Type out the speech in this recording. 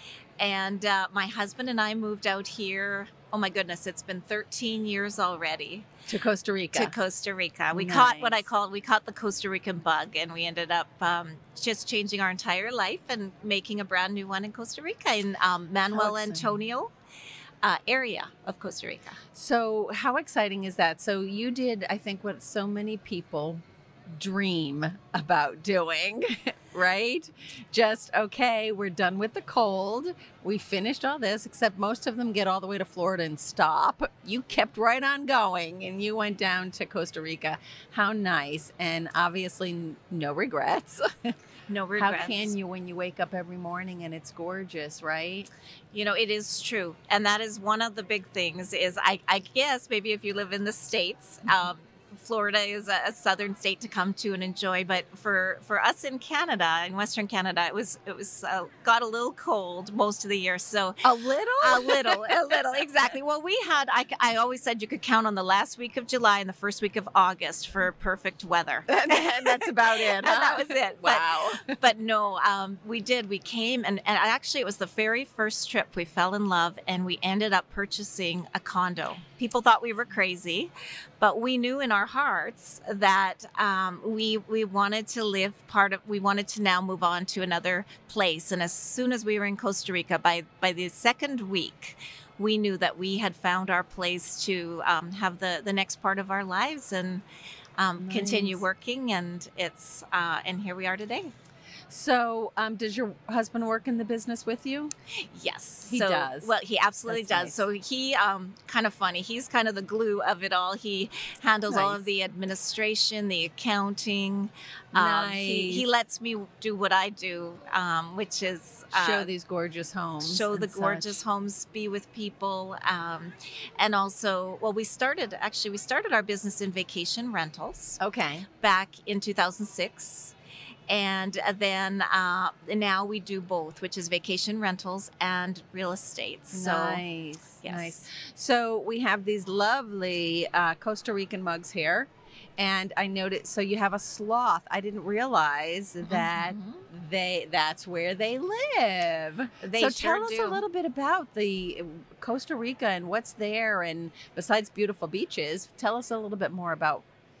And uh, my husband and I moved out here. Oh my goodness, it's been 13 years already. To Costa Rica. To Costa Rica. We Nice. caught what I call we caught the Costa Rican bug, and we ended up um, just changing our entire life and making a brand new one in Costa Rica in um, Manuel. Antonio uh, area of Costa Rica. So, how exciting is that? So, you did, I think, what so many people dream about doing, right? Just, okay, we're done with the cold. We finished all this, except most of them get all the way to Florida and stop. You kept right on going and you went down to Costa Rica. How nice. And obviously, no regrets. No regrets. How can you when you wake up every morning and it's gorgeous, right? You know, it is true, and that is one of the big things. Is I, I guess maybe if you live in the states, Mm-hmm. um, Florida is a, a southern state to come to and enjoy. But for for us in Canada, in Western Canada, it was it was uh, got a little cold most of the year. So A little? a little, a little, exactly. Well, we had. I, I always said you could count on the last week of July and the first week of August for perfect weather. and that's about it. And that was it. But- Wow. but no, um, we did. We came, and, and actually, it was the very first trip we fell in love, and we ended up purchasing a condo. People thought we were crazy, but we knew in our hearts that um, we we wanted to live part of. We wanted to now move on to another place, and as soon as we were in Costa Rica, by by the second week. We knew that we had found our place to um, have the, the next part of our lives and um, continue working, and it's uh, and here we are today. So, um, does your husband work in the business with you? Yes, He So- does. Well, he absolutely That's does. nice. So he, um, kind of funny. He's kind of the glue of it all. He handles all of the administration, the accounting. Um, he, he lets me do what I do, um, which is uh, Show these gorgeous homes. show the such. gorgeous homes, be with people, um, and also, well, we started actually we started our business in vacation rentals Okay. back in 2006 and then uh, now we do both which is vacation rentals and real estate so nice. yes. Nice. So we have these lovely uh, Costa Rican mugs here. And I noticed, so you have a sloth. I didn't realize that Mhm. they that's where they live. They so sure tell us do. a little bit about the uh, Costa Rica and what's there, and besides beautiful beaches, tell us a little bit more about